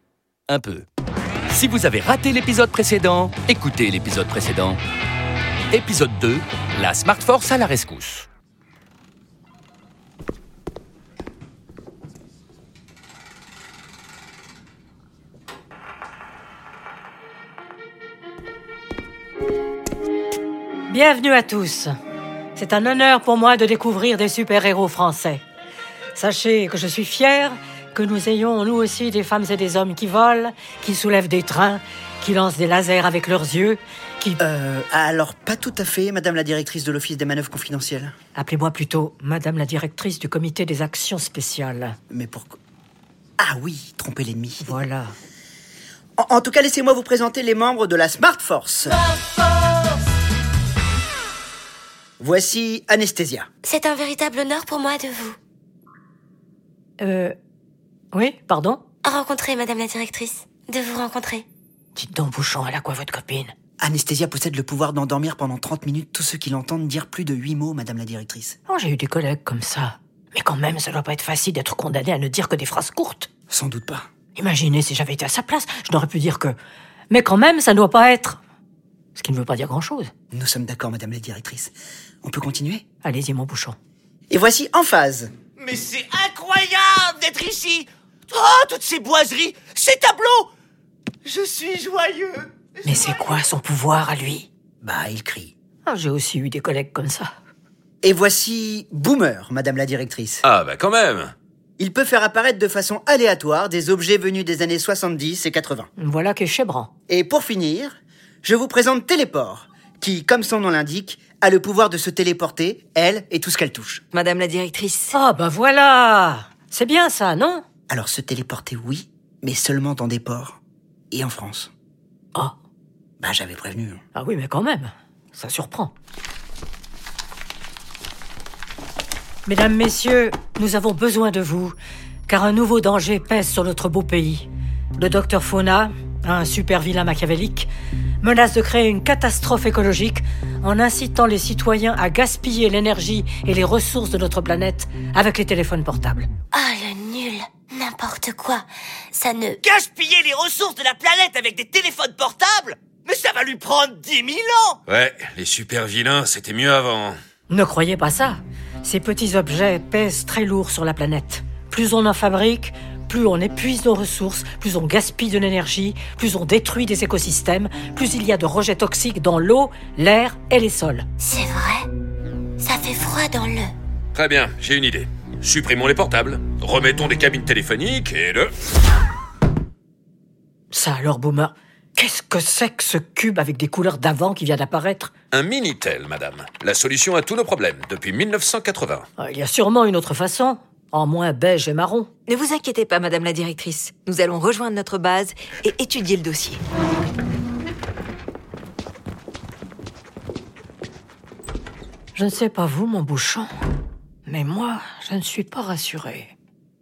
Un peu. Si vous avez raté l'épisode précédent, écoutez l'épisode précédent. Épisode 2, la Smart Force à la rescousse. Bienvenue à tous. C'est un honneur pour moi de découvrir des super-héros français. Sachez que je suis fière que nous ayons nous aussi des femmes et des hommes qui volent, qui soulèvent des trains, qui lancent des lasers avec leurs yeux, qui... Euh, alors pas tout à fait, Madame la directrice de l'Office des manœuvres confidentielles. Appelez-moi plutôt Madame la directrice du comité des actions spéciales. Mais pourquoi Ah oui, tromper l'ennemi. Voilà. En, en tout cas, laissez-moi vous présenter les membres de la Smart Force. Voici Anesthésia. C'est un véritable honneur pour moi de vous Euh... Oui, pardon rencontrer, Madame la Directrice. De vous rencontrer. Dites donc, Bouchon, elle a quoi votre copine Anesthésia possède le pouvoir d'endormir pendant 30 minutes tous ceux qui l'entendent dire plus de 8 mots, Madame la directrice. Oh, j'ai eu des collègues comme ça. Mais quand même, ça doit pas être facile d'être condamné à ne dire que des phrases courtes. Sans doute pas. Imaginez si j'avais été à sa place, je n'aurais pu dire que... Mais quand même, ça ne doit pas être... Ce qui ne veut pas dire grand-chose. Nous sommes d'accord, Madame la directrice. On peut continuer Allez-y, mon Bouchon. Et voici Emphase. Mais c'est incroyable d'être ici Oh, toutes ces boiseries, ces tableaux Je suis joyeux Mais c'est quoi son pouvoir à lui Bah, il crie. Ah, J'ai aussi eu des collègues comme ça. Et voici Boomer, Madame la directrice. Ah bah quand même Il peut faire apparaître de façon aléatoire des objets venus des années 70 et 80. Voilà qu'est chébrant. Et pour finir, je vous présente Téléport, qui, comme son nom l'indique, a le pouvoir de se téléporter, elle et tout ce qu'elle touche. Madame la Directrice. Ah bah voilà C'est bien ça, non Alors se téléporter, oui, mais seulement dans des ports. Et en France. Oh, Bah j'avais prévenu. hein. ah oui, mais quand même, ça surprend. Mesdames, Messieurs, nous avons besoin de vous, car un nouveau danger pèse sur notre beau pays. Le docteur Fauna, un super vilain machiavélique, menace de créer une catastrophe écologique en incitant les citoyens à gaspiller l'énergie et les ressources de notre planète avec les téléphones portables. Ah, le nul N'importe quoi Ça ne... Gaspiller les ressources de la planète avec des téléphones portables Mais ça va lui prendre 10 000 ans Ouais, les super vilains, c'était mieux avant. Ne croyez pas ça. Ces petits objets pèsent très lourd sur la planète. Plus on en fabrique, plus on épuise nos ressources, plus on gaspille de l'énergie, plus on détruit des écosystèmes, plus il y a de rejets toxiques dans l'eau, l'air et les sols. C'est vrai Ça fait froid dans le... Très bien, j'ai une idée. Supprimons les portables, remettons des cabines téléphoniques et le... Ça alors, Boomer, qu'est-ce que c'est que ce cube avec des couleurs d'avant qui vient d'apparaître Un Minitel, madame. La solution à tous nos problèmes depuis 1980. Ah, Il y a sûrement une autre façon, en moins beige et marron. Ne vous inquiétez pas, Madame la Directrice. Nous allons rejoindre notre base et étudier le dossier. Je ne sais pas vous, mon bouchon, mais moi, je ne suis pas rassurée.